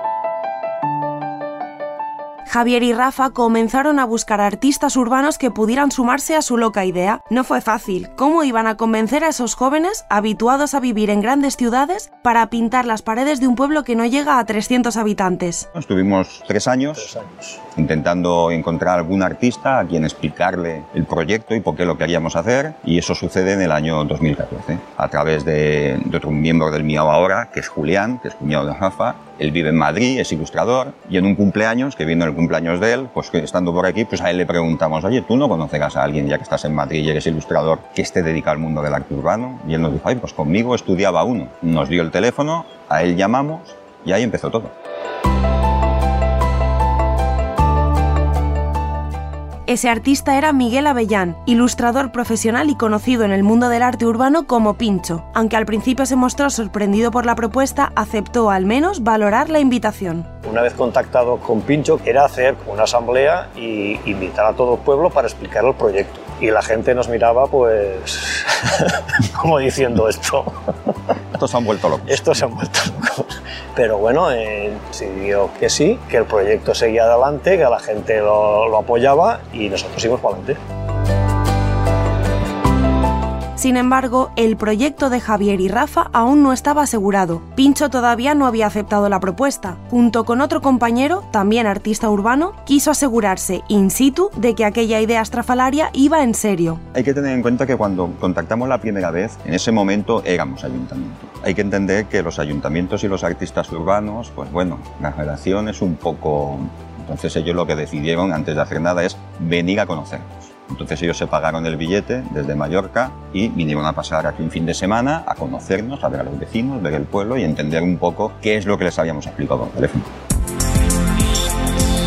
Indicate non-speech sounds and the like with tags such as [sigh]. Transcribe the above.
Javier y Rafa comenzaron a buscar artistas urbanos que pudieran sumarse a su loca idea. No fue fácil. ¿Cómo iban a convencer a esos jóvenes, habituados a vivir en grandes ciudades, para pintar las paredes de un pueblo que no llega a 300 habitantes? Estuvimos tres años, Tres años. intentando encontrar algún artista a quien explicarle el proyecto y por qué lo queríamos hacer y eso sucede en el año 2014 a través de, de otro miembro del Miau ahora, que es Julián, que es cuñado de Rafa. Él vive en Madrid, es ilustrador y en un cumpleaños, que vino el cumpleaños de él, pues estando por aquí, pues a él le preguntamos, oye, ¿tú no conocerás a alguien ya que estás en Madrid y eres ilustrador que esté dedicado al mundo del arte urbano? Y él nos dijo, ay, pues conmigo estudiaba uno. Nos dio el teléfono, a él llamamos y ahí empezó todo. Ese artista era Miguel Avellán, ilustrador profesional y conocido en el mundo del arte urbano como Pincho. Aunque al principio se mostró sorprendido por la propuesta, aceptó al menos valorar la invitación. Una vez contactado con Pincho, era hacer una asamblea y invitar a todo el pueblo para explicar el proyecto. Y la gente nos miraba, pues, [laughs] como diciendo esto. Estos se han vuelto locos. Estos se han vuelto locos. Pero bueno, eh, decidió que sí, que el proyecto seguía adelante, que la gente lo, lo apoyaba y nosotros íbamos para adelante. Sin embargo, el proyecto de Javier y Rafa aún no estaba asegurado. Pincho todavía no había aceptado la propuesta. Junto con otro compañero, también artista urbano, quiso asegurarse in situ de que aquella idea estrafalaria iba en serio. Hay que tener en cuenta que cuando contactamos la primera vez, en ese momento éramos ayuntamiento. Hay que entender que los ayuntamientos y los artistas urbanos, pues bueno, la relación es un poco... Entonces ellos lo que decidieron antes de hacer nada es venir a conocernos. Entonces ellos se pagaron el billete desde Mallorca y vinieron a pasar aquí un fin de semana a conocernos, a ver a los vecinos, ver el pueblo y entender un poco qué es lo que les habíamos explicado por teléfono.